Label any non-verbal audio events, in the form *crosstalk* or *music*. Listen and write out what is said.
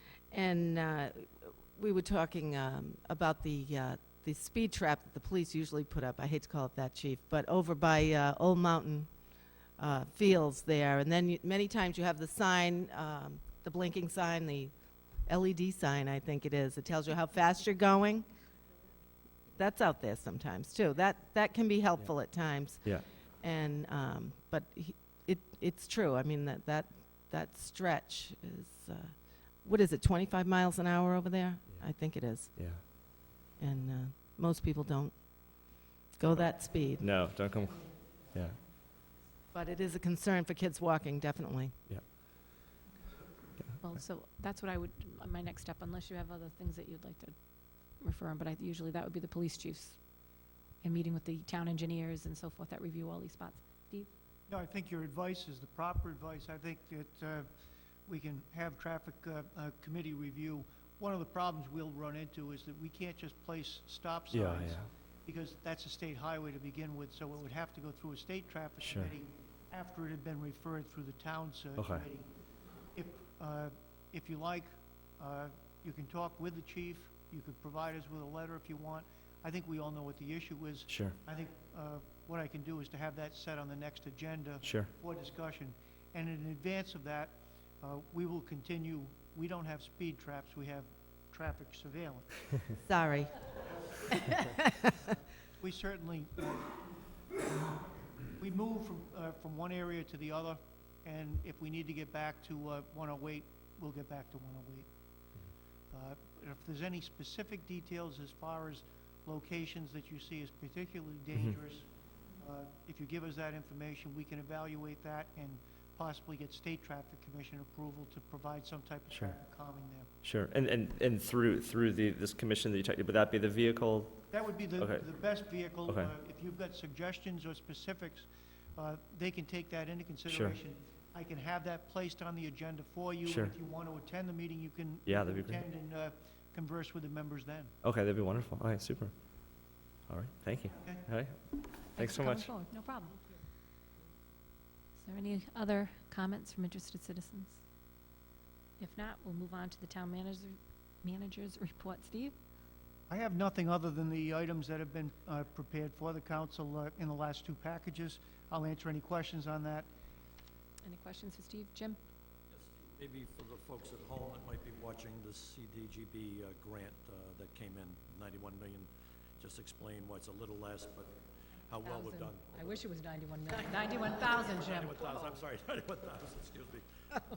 And uh, we were talking um, about the, uh, the speed trap that the police usually put up. I hate to call it that, Chief, but over by uh, Old Mountain uh, Fields there. And then you, many times you have the sign, um, the blinking sign, the LED sign, I think it is. It tells you how fast you're going. That's out there sometimes too. That, that can be helpful at times. Yeah. And, um, but he, it, it's true. I mean, that, that, that stretch is, uh, what is it, 25 miles an hour over there? Yeah. I think it is. Yeah. And, uh, most people don't go that speed. No, don't come. Yeah. But it is a concern for kids walking, definitely. Well, so that's what I would, my next step, unless you have other things that you'd like to refer on, but I, usually that would be the police chiefs, and meeting with the town engineers and so forth that review all these spots. No, I think your advice is the proper advice. I think that uh, we can have traffic uh, uh, committee review. One of the problems we'll run into is that we can't just place stop signs because that's a state highway to begin with, so it would have to go through a state traffic Sure. committee after it had been referred through the town's uh, Okay. committee. If, uh, if you like, uh, you can talk with the chief, you could provide us with a letter if you want. I think we all know what the issue is. Sure. I think uh, what I can do is to have that set on the next agenda Sure. for discussion. And in advance of that, uh, we will continue, we don't have speed traps, we have traffic surveillance. Sorry. We certainly, uh, we move from, uh, from one area to the other, and if we need to get back to uh, 108, we'll get back to 108. Uh, If there's any specific details as far as locations that you see as particularly dangerous, uh, if you give us that information, we can evaluate that and possibly get state traffic commission approval to provide some type of Sure. traffic calming there. Sure. And and and through through the this commission that you talked, would that be the vehicle? That would be the, Okay. the best vehicle. Okay. Uh, If you've got suggestions or specifics, uh, they can take that into consideration. I can have that placed on the agenda for you. Sure. If you want to attend the meeting, you can. Yeah, you that'd can be great. Attend and uh, converse with the members then. Okay, that'd be wonderful. All right, super. All right, thank you. Okay. All right. Thanks so for coming much. forward. No problem. Is there any other comments from interested citizens? If not, we'll move on to the town manager, manager's report. Steve? I have nothing other than the items that have been uh, prepared for the council uh, in the last two packages. I'll answer any questions on that. Any questions for Steve? Jim? Maybe for the folks at home that might be watching the CDGB uh, grant uh, that came in, 91 million, just explain why it's a little less, but how well we've done. I wish it was 91 million. 91,000, Jim. *laughs* 91,000, I'm sorry, 91,000, excuse me.